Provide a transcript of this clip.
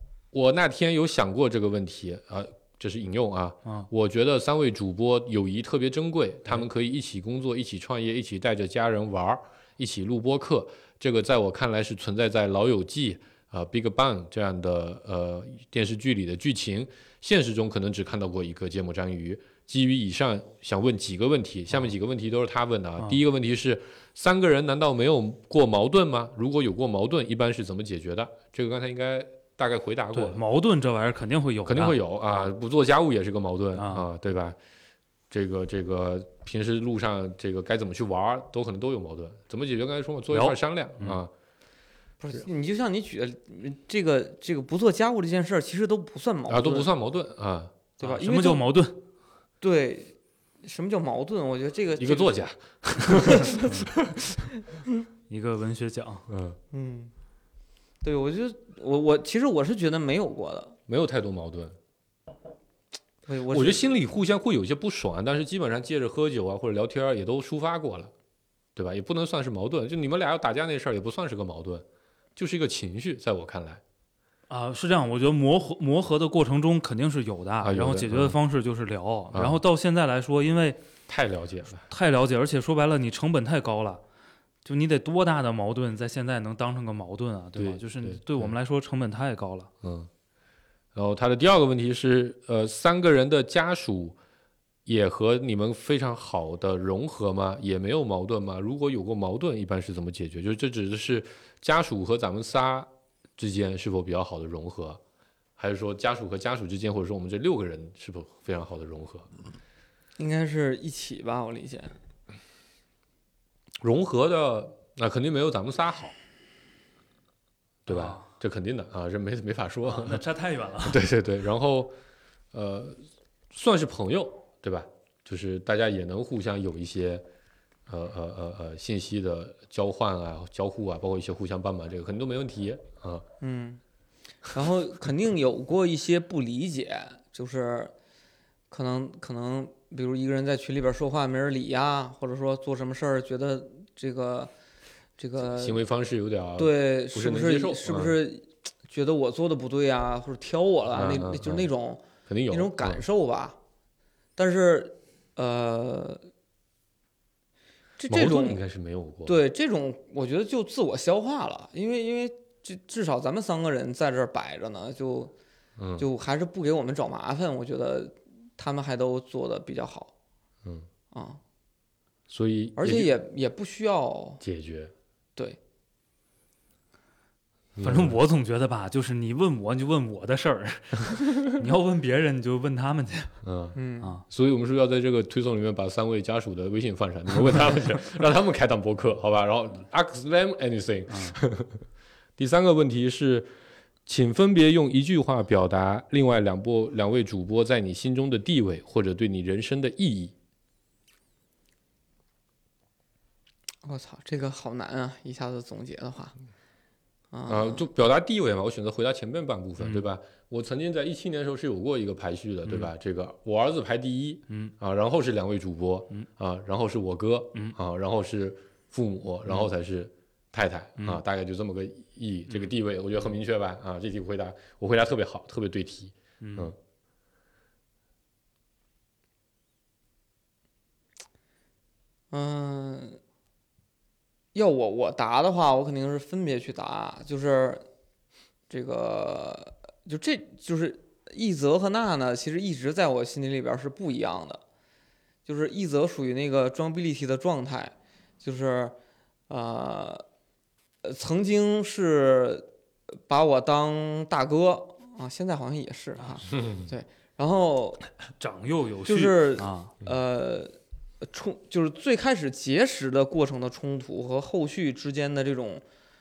我那天有想过这个问题啊、这是引用啊。嗯我觉得三位主播友谊特别珍贵，他们可以一起工作、一起创业、一起带着家人玩儿、一起录播课。这个在我看来是存在在《老友记》啊、Big Bang》这样的呃电视剧里的剧情，现实中可能只看到过一个芥末章鱼。基于以上，想问几个问题，下面几个问题都是他问啊的啊。第一个问题是，三个人难道没有过矛盾吗？如果有过矛盾，一般是怎么解决的？这个刚才应该大概回答过对，了，矛盾这玩意儿肯定会有的，肯定会有啊。不做家务也是个矛盾啊啊，对吧？这个这个平时路上这个该怎么去玩儿，都可能都有矛盾，怎么解决？刚才说嘛，坐一块儿聊商量嗯啊。不是你就像你举的嗯这个这个不做家务这件事儿，其实都不算矛盾，啊，都不算矛盾啊，对吧？啊因什为么叫都矛盾？对？什么叫矛盾？我觉得这个一个作，家，一个文学奖，嗯，这个嗯，对我就我我其实我是觉得没有过的，没有太多矛盾。对我我是觉得心里互相会有一些不爽，但是基本上借着喝酒啊或者聊天儿也都抒发过了，对吧？也不能算是矛盾，就你们俩要打架那事儿也不算是个矛盾，就是一个情绪，在我看来，啊，是这样，我觉得磨合磨合的过程中肯定是有的，有的然后解决的方式就是聊，嗯然后到现在来说，因为太了解了。太了解，而且说白了你成本太高了，就你得多大的矛盾在现在能当成个矛盾啊，吧？对就是对对我们来说成本太高了，嗯，然后他的第二个问题是，呃，三个人的家属也和你们非常好的融合吗？也没有矛盾吗？如果有过矛盾，一般是怎么解决？就是这只是家属和咱们仨之间是否比较好的融合，还是说家属和家属之间，或者说我们这六个人是否非常好的融合？应该是一起吧，我理解。融合的那、肯定没有咱们仨好，对吧？啊这肯定的啊，这没没法说。那差太远了， 对对对，然后呃，算是朋友，对吧？就是大家也能互相有一些呃呃呃呃信息的交换啊、交互啊，包括一些互相帮忙，这个肯定都没问题啊。嗯，然后肯定有过一些不理解，就是可能可能，比如一个人在群里边说话没人理呀、或者说做什么事儿觉得这个这个行为方式有点儿呃对不是是不能接是受是不嗯是觉得我做的不对呀、或者挑我了啊、那嗯嗯那就是嗯那种肯定有嗯那种感受吧。但是呃，这嗯、这矛盾应种该是没有过。，对这种，我觉得就自我消化了，因为因为至至少咱们三个人在这儿摆着呢，就。嗯，就还是不给我们找麻烦，我觉得他们还都做的比较好。嗯啊，所以而也且就也也不需要解决。对，反正我总觉得吧，就是你问我你就问我的事 儿，你要问别人你就问他们去嗯。嗯啊，所以我们是不是要在这个推送里面把三位家属的微信放上，你们问他们去，让他们开档播客，好吧？然后 ask them anything。第 三个问题是，请分别用一句话表达另外两波两位主播在你心中的地位，或者对你人生的意义。我操，这个好难啊！一下子总结的话，啊、啊，就表达地位嘛，我选择回答前面半部分，对吧？我曾经在一七年的时候是有过一个排序的，对吧？这个我儿子排第一，嗯啊，然后是两位主播，嗯啊，然后是我哥，嗯啊，然后是父母，然后才是太太、啊，大概就这么个意义，这个地位我觉得很明确吧？啊，这题回答我回答特别好，特别对题，嗯嗯，要我我答的话，我肯定是分别去答，就是这个，就这就是一泽和娜娜，其实一直在我心里里边儿是不一样的，就是一泽属于那个装逼立体的状态，就是呃，呃曾经是把我当大哥啊，现在好像也是哈，对，然后长幼有序，就是啊，呃，呃冲，就是最开始结识的过程的冲突和后续之间的这种